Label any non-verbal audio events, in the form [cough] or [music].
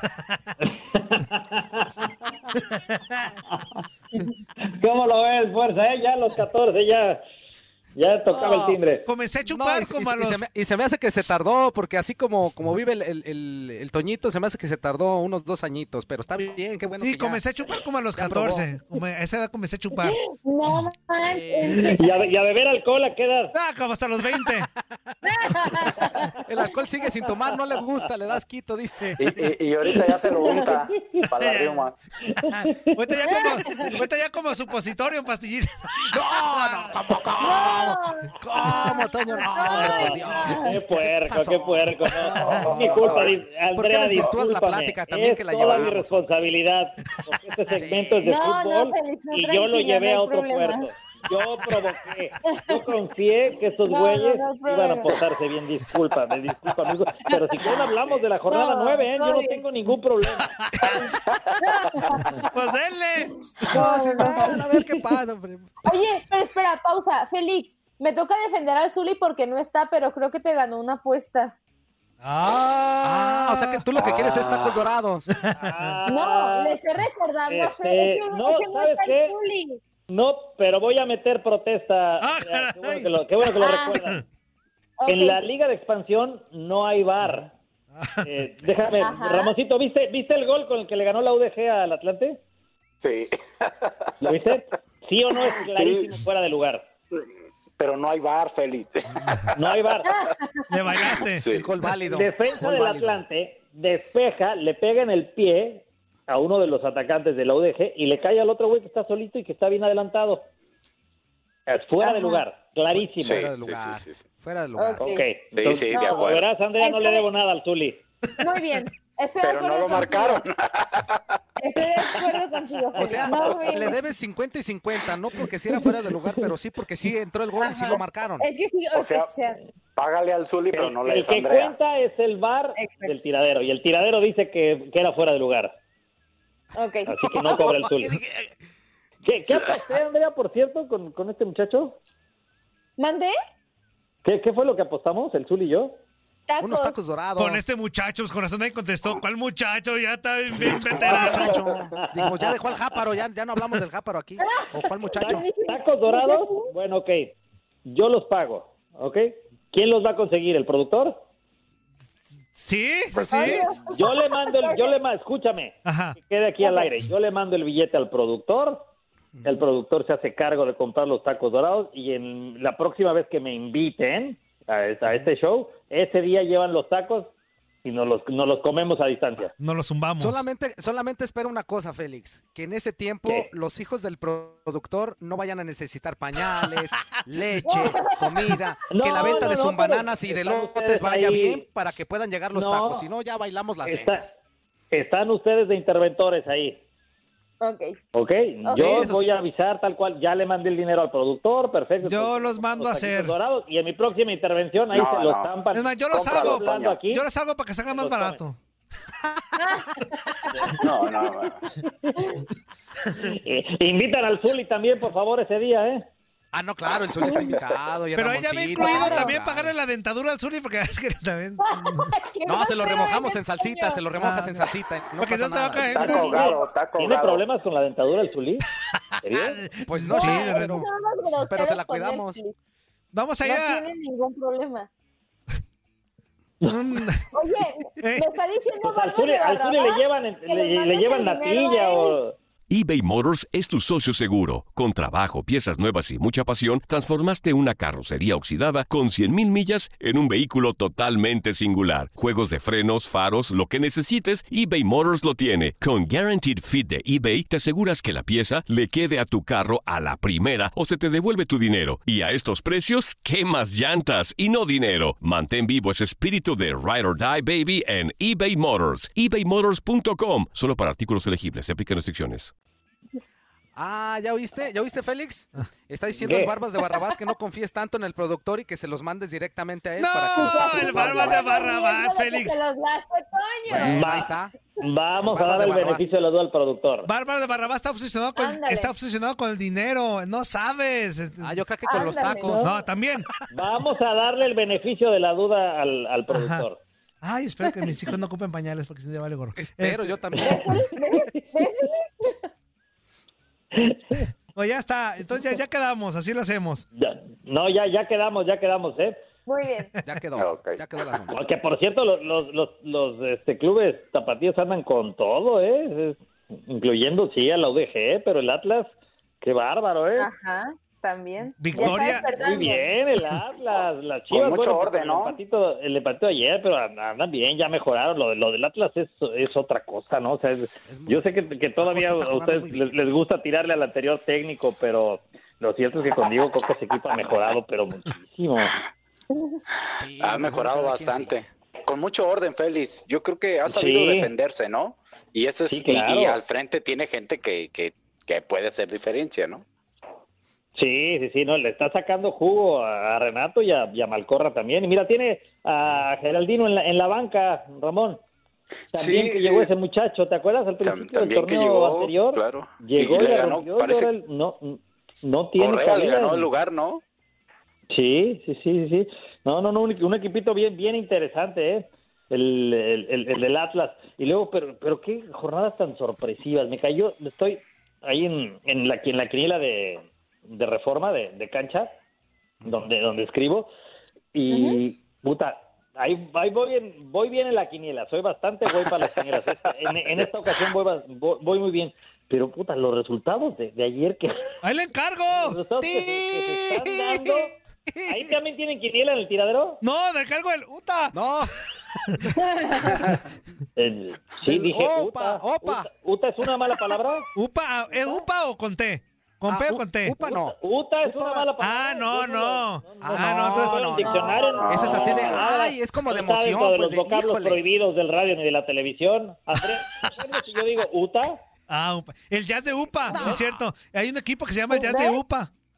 ¿Cómo lo ves, fuerza? eh? Ya a los 14, ya. Ya No, tocaba el timbre. Comencé a No, chupar y- y- como a y se los... me- y se me hace que se tardó, porque así como, como vive el, el- el- el Toñito, se me hace que se tardó unos dos añitos, pero está bien, qué bueno. sí, que ya- comencé a chupar como a los ya probó. 14. Como a esa edad comencé a [laughs] chupar. No manches, en Y serio. a, be- y a beber alcohol a qué [laughs] edad? Ah, como hasta los 20. El alcohol sigue sin tomar, no le gusta, le das quito, dice. Y, y- y ahorita ya se lo unta para la riuma. Ahorita ya como, ahorita ya como supositorio en pastillitas. No, no, ¿cómo, cómo? No, ¿Cómo, Toño? No, Ay, por Dios. Qué puerco, pasó? qué puerco. No, No, es mi no, culpa, no. di- Andrea, ¿Por qué desvirtúas la discúlpame. plática también es que la toda mi llevábamos? responsabilidad. porque Este segmento es de No, no, fútbol Félix, no, y yo lo tranquilo, llevé no hay a otro problema. puerto. Yo provoqué. Yo confié que estos No, no, güeyes no hay iban a problema. portarse bien. Discúlpame, discúlpame. hijo. Pero si quieren hablamos de la jornada No, 9, ¿eh? yo no sorry. tengo ningún problema. Pues denle. eh". No, sí, no, a ver qué pasa, hombre. Oye, pero espera, pausa. Félix, me toca defender al Zuli porque no está, pero creo que te ganó una apuesta. Ah, o sea que tú lo que quieres es tacos dorados. No, le estoy recordando a Félix. Ah. este, Es que no, es que ¿sabes está el qué? Zuli. No, pero voy a meter protesta. Ah, Andrea, qué bueno caray. que lo, qué bueno que lo Ah. recuerdas. Ok. En la Liga de Expansión no hay bar. Ah. Eh, déjame, Ajá. Ramoncito, ¿viste, ¿viste el gol con el que le ganó la UDG al Atlante? Sí, ¿Lo viste? Sí o no es clarísimo fuera de lugar. pero no hay bar, Félix. No hay bar. Le bailaste. Sí. Es gol válido. Defensa Gol del válido. ¿eh? Atlante despeja, le pega en el pie a uno de los atacantes de la UDG y le cae al otro güey que está solito y que está bien adelantado. Es fuera de Ajá. lugar, clarísimo. Sí, Fuera de sí, lugar. sí, sí, sí. Fuera de lugar. Ok. Ok. Sí, Entonces, sí, de No, Como acuerdo. verás, Andrea, no le Ahí está. debo nada al Zuli. Muy bien. Estoy de Pero no acuerdo lo contigo. marcaron. Estoy de acuerdo [laughs] contigo. O sea, Félix. No, muy le bien. debes 50 y 50, no porque si era fuera de lugar, pero sí porque sí entró el gol y sí Ajá. lo marcaron. Es que sí, o, O sea, sea, Págale al Zuli, pero no le el des que a Andrea. cuenta es el bar Exacto. del tiradero. Y el tiradero dice que, que era fuera de lugar. ok. Así que no cobra el Zuli. ¿Qué, qué aposté, Andrea, por cierto, con, con este muchacho? ¿Mandé? ¿Qué, ¿Qué fue lo que apostamos, el Zuli y yo? Tacos. Unos tacos dorados. Con este muchacho, pues con razón nadie contestó. ¿Cuál muchacho? Ya está bien, bien ¿Cuál veterano. muchacho? Digo, ya dejó al jáparo, ya, ya no hablamos del jáparo [laughs] aquí. ¿O cuál muchacho? Ay, ¿Tacos dorados? Bueno, ok. Yo los pago, ¿ok? ¿Quién los va a conseguir? ¿El productor? ¿Sí? Pues, ¿Sí? Yo le mando el... Yo le ma- escúchame. Ajá. que quede aquí al aire. Yo le mando el billete al productor, el productor se hace cargo de comprar los tacos dorados y en la próxima vez que me inviten a, a este show, ese día llevan los tacos y nos los, nos los comemos a distancia. No lo zumbamos. Solamente, solamente espero una cosa, Félix, que en ese tiempo ¿Qué? los hijos del pro- productor no vayan a necesitar pañales, [laughs] leche, comida, [laughs] No, que la venta no, de no, sus pero bananas y de están lotes ustedes vaya ahí. bien para que puedan llegar los No. tacos, si no ya bailamos las Está- ventas. están ustedes de interventores ahí. Ok. ¿Ok? eso Yo sí. voy a avisar tal cual. Ya le mandé el dinero al productor, perfecto. Yo Entonces, los mando a taquitos hacer. dorados, y en mi próxima intervención ahí No, se los no. tampan. Es más, yo los Cómpralo, hago. Toño. Aquí. Yo los hago para que salga más Los comen. barato. No, no, no. [laughs] Eh, invitan al Zuli también, por favor, ese día, ¿eh? Ah, no, claro, el sol está invitado. y el Pero ahí ya me Ramoncito, incluido claro. también pagarle la dentadura al Zuli porque [laughs] es que también. No, se lo remojamos ¿eh, en salsita, se lo remojas Ah, en salsita. eh, No porque pasa no te va a nada. caer. Está colgado, está ¿Tiene colgado. problemas con la dentadura el Zulí? ¿Serio? Pues no, Sí, pero- pero- pero se la cuidamos. Vamos No allá. tiene ningún problema. Mm, Oye, me está diciendo Pues al Bárbara Zuli, al Zuli le Barrabás llevan, en- que le, le mandes llevan el natilla dinero a él. o... eBay Motors es tu socio seguro. Con trabajo, piezas nuevas y mucha pasión, transformaste una carrocería oxidada con 100.000 millas en un vehículo totalmente singular. Juegos de frenos, faros, lo que necesites, eBay Motors lo tiene. Con Guaranteed Fit de eBay, te aseguras que la pieza le quede a tu carro a la primera o se te devuelve tu dinero. Y a estos precios, ¿qué más llantas y no dinero? Mantén vivo ese espíritu de Ride or Die Baby en eBay Motors. ebaymotors.com. Solo para artículos elegibles. Se aplican restricciones. Ah, ¿ya oíste? ¿Ya oíste, Félix? Está diciendo ¿Qué? el Barbas de Barrabás que no confíes tanto en el productor y que se los mandes directamente a él para que... No, el barba de Barrabás, Viendo de que Félix. Se los gasto, Toño. Bueno, Va. ahí está. Barbas Vamos a dar de el Barrabás. beneficio de la duda al productor. Bárbara de Barrabás está obsesionado con, Ándale. está obsesionado con el dinero. No sabes. Ah, yo creo que con los Ándale, tacos. No, también. Vamos a darle el beneficio de la duda al, al productor. Ay, espero que mis hijos no ocupen pañales porque si no ya vale gorro. [laughs] Espero Eh, yo también. ¿Ves, Félix? Pues ya está, entonces ya, ya quedamos, así lo hacemos. Ya, no, ya, ya quedamos, ya quedamos, ¿eh? Muy bien. Ya quedó, Ok. ya quedó [laughs] la nota. Que por cierto, los, los, los, los, este, clubes tapatíos andan con todo, ¿eh? Es- Incluyendo, sí, a la UDG, pero el Atlas, qué bárbaro, ¿eh? Ajá, también. Ya Victoria. está despertando. Muy bien, el Atlas, las chivas. Con mucho orden, ¿no? El empatito, el empatito ayer, pero andan bien, ya mejoraron. Lo, de- lo del Atlas es, es otra cosa, ¿no? O sea, es- muy- yo sé que, que todavía Acosta está a jugando ustedes muy bien. les, les gusta tirarle al anterior técnico, pero lo cierto es que con Diego Coca ese equipo ha mejorado, pero muchísimo. Sí, Ha pues, mejorado cada quien bastante. Con mucho orden, Félix. Yo creo que ha sabido Sí. defenderse, ¿no? Y eso es, Sí, y- y, claro. al frente tiene gente que, que, que puede hacer diferencia, ¿no? Sí, sí, sí, no, le está sacando jugo a, a Renato y a, y a Malcorra también. Y mira, tiene a Geraldino en la, en la banca, Ramón. También Sí, que llegó eh, ese muchacho, ¿te acuerdas? Al Tam- principio del también que torneo llegó, anterior. claro. Llegó y y le la ganó, rompió, parece ahora él no, no que tiene Correa le cabida. ganó el lugar, [laughs] ¿no? Sí, sí, sí, sí. No, no, no, un, un equipito bien, bien interesante, ¿eh? El, el, el- el del Atlas. Y luego, pero, pero qué jornadas tan sorpresivas. Me cayó, estoy ahí en, en la en la quiniela de, de reforma de, de cancha, donde, donde escribo. Y puta, ahí, ahí voy, en- voy bien en la quiniela, soy bastante güey para las quinielas. En, en esta ocasión voy, bas- voy, voy muy bien. Pero puta, los resultados de, de ayer que ¡Ahí le encargo! los resultados que se, que se están dando. [laughs] Ahí también tienen quiniela en el tiradero. No, le encargo el Uta. No, El- sí, El dije. opa, uta, opa. Uta, uta es una mala palabra. Upa, ¿es upa o con T? ¿Con P Ah, o u- con T? Upa no. Uta es Uta una va- mala palabra. Ah, no, Yo no. no, Ah, no, entonces no, no. el diccionario no. Eso es así de, Nada. ay, es como de No saben emoción, lo de pues, los de, vocablos híjole. prohibidos del radio ni de la televisión. Andrés, ¿recuerdas si yo digo Uta? Ah, upa. El jazz de upa, sí es cierto. Hay un equipo que se llama el jazz de ¿Ves? upa.